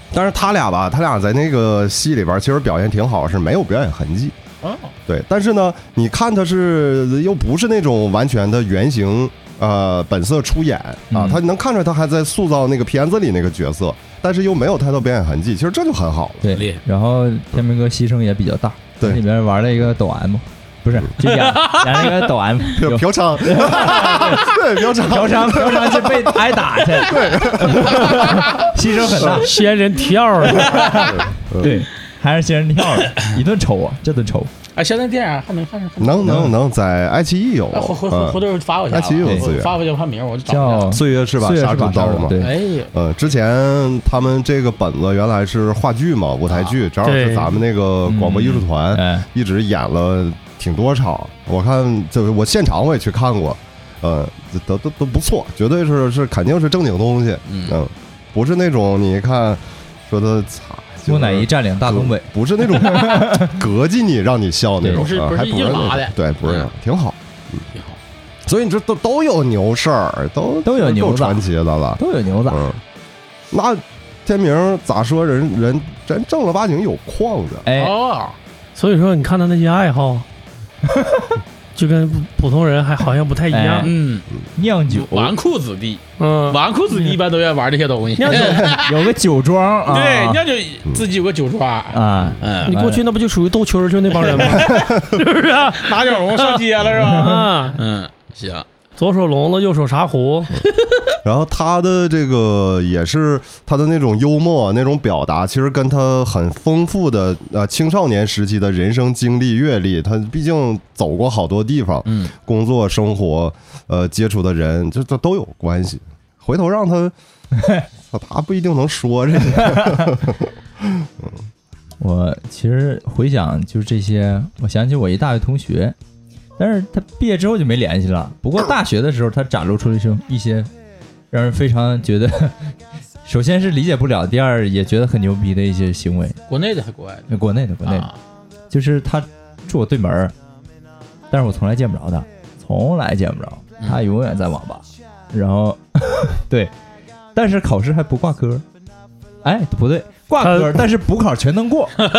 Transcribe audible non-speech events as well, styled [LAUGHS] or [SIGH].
但是他俩吧，他俩在那个戏里边其实表现挺好，是没有表演痕迹。哦对，但是呢，你看他是又不是那种完全的原型，呃，本色出演啊嗯，他能看出来他还在塑造那个片子里那个角色，但是又没有太多表演痕迹，其实这就很好了。对厉害，然后天明哥牺牲也比较大，对里面玩了一个抖 M，不是就演演了一个抖 M，嫖嫖 [LAUGHS] 娼，对嫖娼，嫖娼嫖娼去被挨打去，牺牲很大， [LAUGHS] 仙人跳了，对，还是仙人跳了，一顿抽啊，这顿抽，哎，现在电影还能看上？能能能，在爱奇艺有，啊哎回回回回头嗯，发我一下爱吧，奇艺有资源发我一下，我看名儿我就找叫一下。岁月是把岁月杀是把猪刀杀猪嘛，对哎呀，呃，之前他们这个本子原来是话剧嘛，舞台剧，正好是对咱们那个广播艺术团哎，一直演了挺多场，我看就是我现场我也去看过，呃，都都都不错，绝对是是肯定是正经东西，嗯嗯，不是那种你一看说他擦木乃伊占领大东北，，不是那种膈应你让你笑那对种，不是啊不是还不是硬那拉的种对，不是那种，挺好。嗯挺好，所以你这都都有牛事儿，都都有牛够子传奇的了。都有牛仔，嗯，那天明咋说人？人真正儿八经有矿的，哎，哦，所以说你看他那些爱好， [LAUGHS] 就跟普通人还好像不太一样。嗯，酿酒，纨绔子弟，嗯，纨绔子弟一般都愿意玩这些东西。酿酒 [LAUGHS] 有个酒庄啊，对，那就自己有个酒庄，啊，嗯你，过去那不就属于斗蛐儿，就那帮人吗？是不是啊？拿酒笼上街了是吧？啊，嗯，行，左手聋子，右手茶壶，然后他的这个也是他的那种幽默、那种表达，其实跟他很丰富的呃青少年时期的人生经历、阅历，他毕竟走过好多地方，嗯，工作、生活，呃，接触的人，这这都有关系。回头让他，他不一定能说这个，我其实回想就是这些，我想起我一大学同学，但是他毕业之后就没联系了。不过大学的时候，他展露出了一些一些让人非常觉得， [LAUGHS] 首先是理解不了，第二也觉得很牛逼的一些行为。国内的还国外的？国内的，国内的，啊就是他住我对门儿，但是我从来见不着他，从来见不着，嗯他永远在网吧。然后， [LAUGHS] 对，但是考试还不挂科。哎，不对，挂科，但是补考全能过。